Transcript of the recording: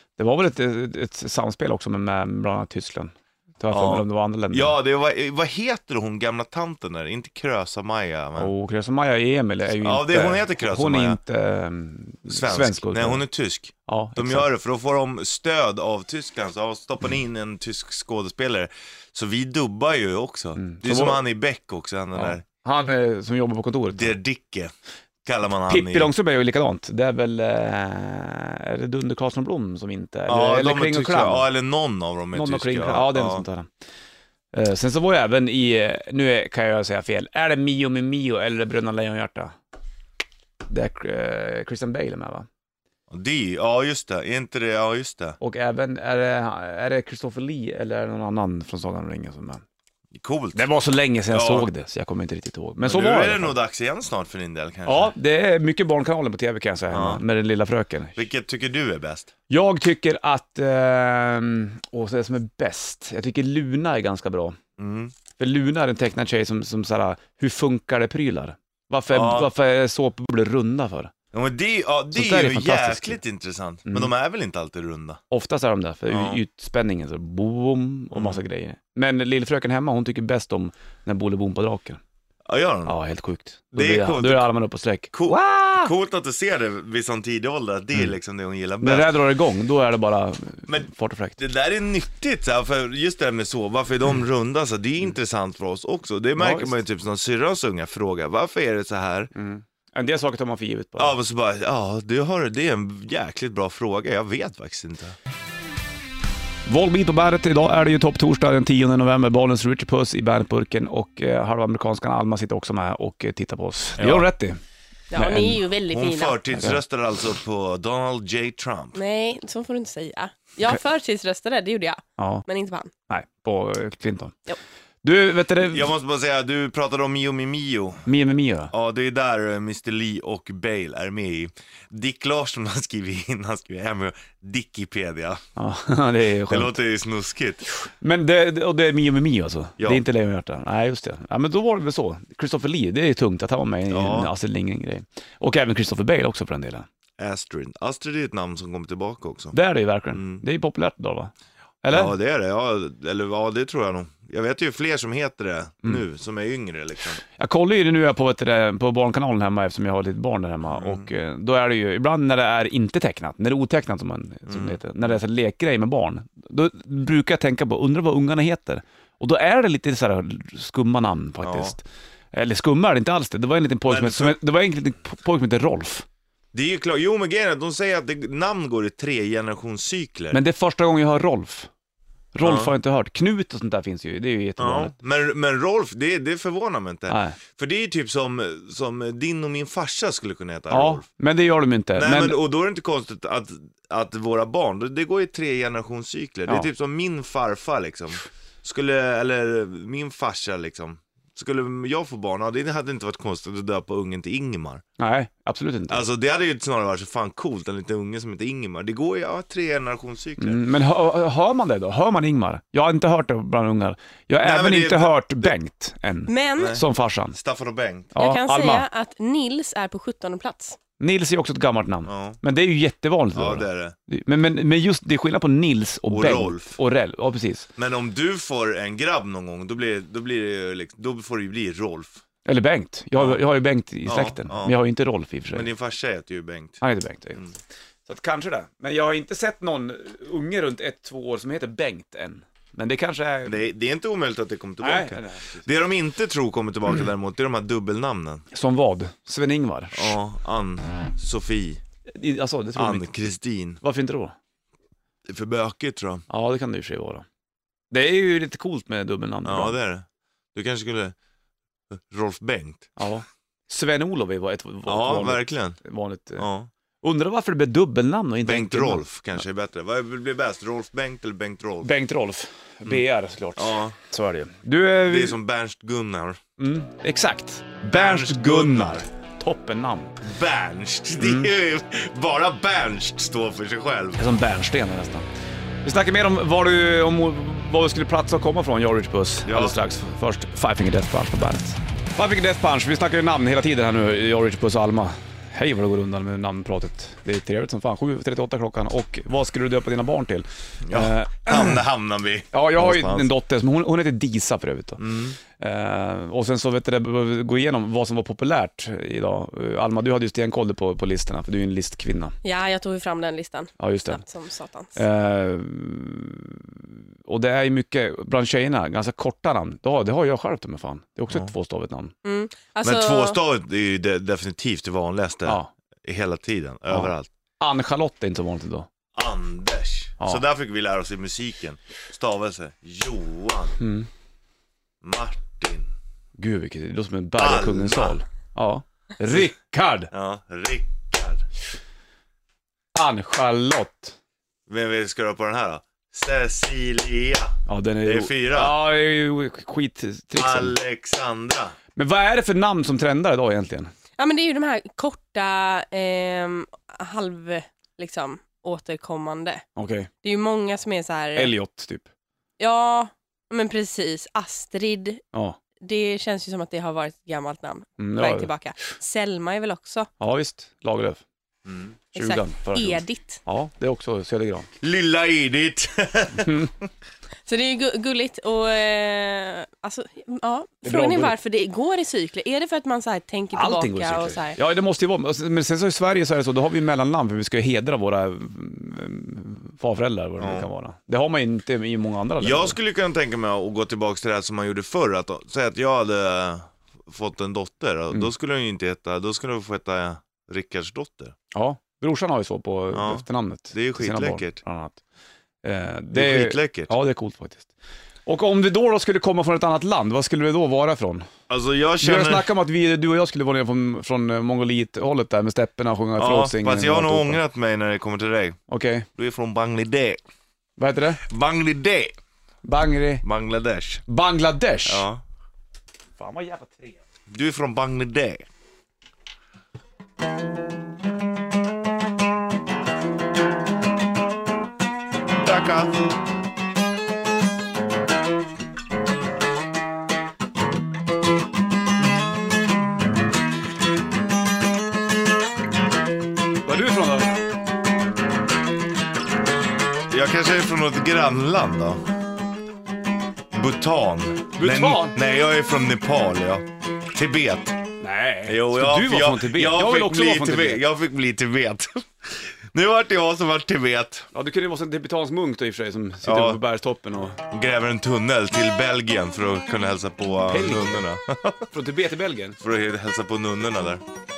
Det var väl ett, ett, ett samspel också med, med bland annat Tyskland? Tar jag Ja. för mig om det var andra länder. Ja, det var, eh, vad heter hon gamla tanten där? Inte Krösa-Maja, men Och Krösa-Maja Emil är ju Ja, inte... det- hon heter Krösa Hon är Maja. inte ehm, svensk. svensk. Nej, hon är tysk. ja, De exakt. gör det för då får de stöd av Tyskland, så ja, stoppar ni in en tysk skådespelare. Så vi dubbar ju också. Det är Mm. Så som var- han i Beck också, han den Ja. där, Han eh, som jobbar på kontoret. Der Dicke, kallar man han Pippi i... Långstrump är ju likadant. Det är väl... Eh, är det Dunder Karlsson och Blom som inte är Ja, Eller de är Kling och tyska. Klang. Ja, eller någon av dem är Någon tyska. och Kling och Klang. Ja, det är typ. något sånt där. Eh, sen så var jag även i... eh, Nu är, kan jag säga fel. Är det Mio med Mio eller Bröderna Lejonhjärta? Det är eh, Christian Bale med va? De, ja just det, är inte det, ja just det. Och även, är det, är det Christopher Lee eller är det någon annan från Sagan om ringen som är med? Coolt. Det var så länge sedan jag Ja. såg det, så jag kommer inte riktigt ihåg. Men så nu var är det. det nog dags igen snart för din del kanske. Ja, det är mycket Barnkanalen på tv kan jag säga, Ja. hemma, med den lilla fröken. Vilket tycker du är bäst? Jag tycker att, ehm, åh, så det som är bäst, jag tycker Luna är ganska bra. Mm. För Luna är en tecknad tjej som, som såhär, hur funkar det prylar? Varför, Ja. varför är såpbubblor runda för? Ja, men det, ja, det Sånt där är är ju fantastiskt. jäkligt intressant. Mm. Men de är väl inte alltid runda? Oftast är de där för Ja. utspänningen, så boom och massa Mm. grejer. Men lillfröken hemma, hon tycker bäst om när Bolibompa-draken. Ja, gör de? Ja, helt sjukt. Då, Det är blir jag- coolt. då är armarna upp och sträck. Cool. Wow! Coolt att du ser det vid sån tidig ålder, att det Mm. är liksom det hon gillar När bäst. det här drar igång, då är det bara Men- fart och fläkt. Det där är nyttigt, så här, för just det här med så, varför är de runda? Så här, det är intressant för oss också. Det märker Mm. visst. man ju typ som syrrans unga frågar, varför är det så här? Mm. En del saker tar man för givet bara. Ja, men så bara, ja, du har, det är en jäkligt bra fråga, jag vet faktiskt inte. Volbeat på bandet. Idag är det ju topptorsdag den 10 november. Bollens Richard Puss i bandetburken och eh, halva amerikanskan Alma sitter också med och eh, tittar på oss. Det gör hon rätt i. Ja, Men- ni är ju väldigt Hon fina. förtidsröstar alltså på Donald J. Trump. Nej, så får du inte säga. Jag förtidsröstade, det gjorde jag. Ja, Men inte på han. nej, på eh, Clinton. Jo. Du, vet du det? Jag måste bara säga, du pratade om Mio Mio Mio. Mio med Mio. Ja, det är där eh, Mr Lee och Bale är med i. Dick Larsson har skrivit in, han skriver hem Dickipedia. Ja, det är Det skönt. låter ju snuskigt. Men det, det- och det är Mio med Mio alltså? Ja. Det är inte Lejonhjärta? Nej, just det. Ja, men då var det väl så. Christopher Lee, det är ju tungt att han var med i Ja. en Astrid Lindgren-grej. Och även Christopher Bale också för den delen. Astrid. Astrid är ett namn som kommer tillbaka också. Det är det ju verkligen. Mm. Det är ju populärt idag va? Eller? Ja, det är det. Ja, eller ja, det tror jag nog. Jag vet ju fler som heter det Mm. nu, som är yngre liksom. Jag kollar ju det nu på, vet du det, på Barnkanalen hemma eftersom jag har lite barn där hemma Mm. och eh, då är det ju, ibland när det är inte tecknat, när det är otecknat som, man, som Mm. det heter, när det är så här lekgrej med barn, då brukar jag tänka på, undrar vad ungarna heter? Och då är det lite så här skumma namn faktiskt. Eller skumma är det inte alls det, det var en liten pojke som, Men hette- som, hette- det var en liten pojke som hette Rolf. Det är ju klart, jo men grejen är att de säger att det, namn går i tre generationscykler. Men det är första gången jag hör Rolf. Rolf Ja. har jag inte hört. Knut och sånt där finns ju, det är ju ja. jättevanligt. men, men Rolf, det, det förvånar mig inte. Nej. För det är ju typ som, som din och min farsa skulle kunna heta Ja, Rolf. men det gör de inte. Nej, men... och då är det inte konstigt att, att våra barn, det, det går i tre generationscykler. Det Ja. är typ som min farfar liksom. Skulle, eller min farsa liksom. Skulle jag få barn, ja, det hade inte varit konstigt att döpa ungen till Ingemar. nej absolut inte. Alltså det hade ju snarare varit så fan coolt, en liten unge som heter Ingemar. Det går ju, ja, tre generationscykler. Mm, men hör, hör man det då? Hör man Ingmar? Jag har inte hört det bland ungar. Jag har Nej, även men det- inte hört Bengt än, Men som farsan. Staffan och Bengt. Ja, jag kan Alma. säga att Nils är på 17 plats. Nils är också ett gammalt namn. Ja. Men det är ju jättevanligt. ja, då. det är det. men, men, men just det är skillnad på Nils och, Och Bengt. Rolf. Och Rel. Ja, precis. Men om du får en grabb någon gång, då blir, då blir det ju liksom, då får det ju bli Rolf. Eller Bengt. Jag, har- jag har ju Bengt i Ja, släkten. ja. Men jag har ju inte Rolf i och för sig. Men din farsa heter ju Bengt. Han heter Bengt. Mm. Så att kanske det. Men jag har inte sett någon unge runt ett, två år som heter Bengt än. Men det kanske är... Det, det är inte omöjligt att det kommer tillbaka. Nej, nej, nej, precis. Det de inte tror kommer tillbaka däremot, det är de här dubbelnamnen. Som vad? Sven-Ingvar? Ja, Ann, Sofie. I- Alltså, det tror jag inte. Ann-Kristin. Varför inte då? Det är för bökigt tror jag. Ja, det kan det i och för sig vara. Det är ju lite coolt med dubbelnamn. Ja, det är det. Du kanske skulle... Rolf Bengt. ja. Sven-Olof var ett va- Ja, vanligt. verkligen. vanligt eh. Ja. Undrar varför det blev dubbelnamn och inte Bengt enkelnamn. Rolf kanske är bättre. Vad blir bäst? Rolf Bengt eller Bengt Rolf? Bengt Rolf. BR såklart. Mm. Ja, Så är det ju. Du, är... det är som Bernst Gunnar. mm, exakt. Bernst Gunnar. Toppennamn. Bernst, det är ju... Bara Bernst står för sig själv. Det är som bärnsten nästan. Vi snackar mer om var du, om, var du skulle platsa och komma från, jag och Rich Puss, Ja. alldeles strax. Först Five Finger Death Punch på bandet. Five Finger Death Punch, vi snackar ju namn hela tiden här nu, jag och Rich Puss och Alma. Hej vad det går undan med namnpratet. Det är trevligt som fan. 7.38 klockan och vad skulle du döpa dina barn till? Ja. Eh, Hamnar, hamnar vi. Ja, jag har ju Någonstans. Mm. en dotter, som, hon, hon heter Disa för övrigt. Då. Eh, och sen så vet du, det, behöver vi gå igenom vad som var populärt idag. Eh, Alma, du hade ju stenkoll på, på listorna, för du är ju en listkvinna. Ja, jag tog ju fram den listan. Ja, just det. Snabbt som satan. Eh, och det är ju mycket, bland tjejerna, ganska korta namn. Ja, det har jag själv till mig fan. Det är också ett tvåstavigt namn. Mm. Alltså, Men tvåstavet är ju de- definitivt det vanligaste. Ja. Hela tiden, överallt. Ann-Charlotte är inte så vanligt idag. Anders. Ja. Så där fick vi lära oss i musiken. Stavelse. Johan. Martin. Gud, vilket, det låter som en berg av kungens Alma. sal. Ja. Rickard! Ja, Rickard. Ann-Charlotte. Vem vill ska du ha på den här då? Cecilia. Ja, den är, Det är fyra. Ja, det är ju Liksom. skittricksen. Alexandra. Men vad är det för namn som trendar idag egentligen? ja, men det är ju de här korta, ehm, halv, liksom, återkommande. Okej. Det är ju många som är så här... Elliot, typ. Ja, men precis. Astrid. Ja. Det känns ju som att det har varit ett gammalt namn. På Mm, väg ja, tillbaka. Selma är väl också. ja, visst. Lagerlöf. Mm. Tjugan. förra tjugan. Edith. Ja, det är också Södergran. Lilla Edith. Så det är ju gu- gulligt och eh, alltså, ja. Det är Frågan är bra, varför det går i cykler. Är det för att man så här tänker Allting går i tillbaka cykler. och så här? Ja, det måste ju vara. Och sen- Men sen så i Sverige så är det så, då har vi ju mellanland för vi ska ju hedra våra mm, farföräldrar, vad det nu Ja. kan vara. Det har man ju inte i många andra länder. Jag skulle kunna tänka mig att gå tillbaka till det här som man gjorde förr. Att säga att jag hade fått en dotter. Mm. och Då skulle hon ju inte heta, då skulle hon få heta Rickards dotter. Ja, brorsan har ju så på Ja. efternamnet. Det är ju till sina skitläckert. Barn, bland annat. Eh, Det är, skitläckert. Ja, det är coolt faktiskt. Och om du då, då skulle komma från ett annat land, vad skulle det då vara från? Alltså jag Vi har ju känner... snackat om att vi, du och jag skulle vara ner från, från eh, mongoliet-hållet där med stepperna och sjunga Ja, Frosing. fast jag har nog ångrat mig när det kommer till dig. Okej, Du är från Bangladesh. vad heter det? Bangladesh. Bangri... Bangladesh. Bangladesh? Ja. Fan vad jävla trevligt. Du är från Bangladesh. Tackar. Var är du ifrån då? Jag kanske är från något grannland då. Bhutan. Bhutan? Nej, nej, jag är från Nepal ja. Tibet. Nej, Jo, ska jag, du vara jag, från Tibet? Jag, Jag, vill fick också bli vara från Tibet. Jag fick bli Tibet. nu vart det jag som vart Tibet. Ja, du kunde ju vara en tibetansk munk då i och för sig som sitter Ja. uppe på bergstoppen och... Gräver en tunnel till Belgien för att kunna hälsa på Belgien? nunnorna. Från Tibet till Belgien? för att hälsa på nunnorna där.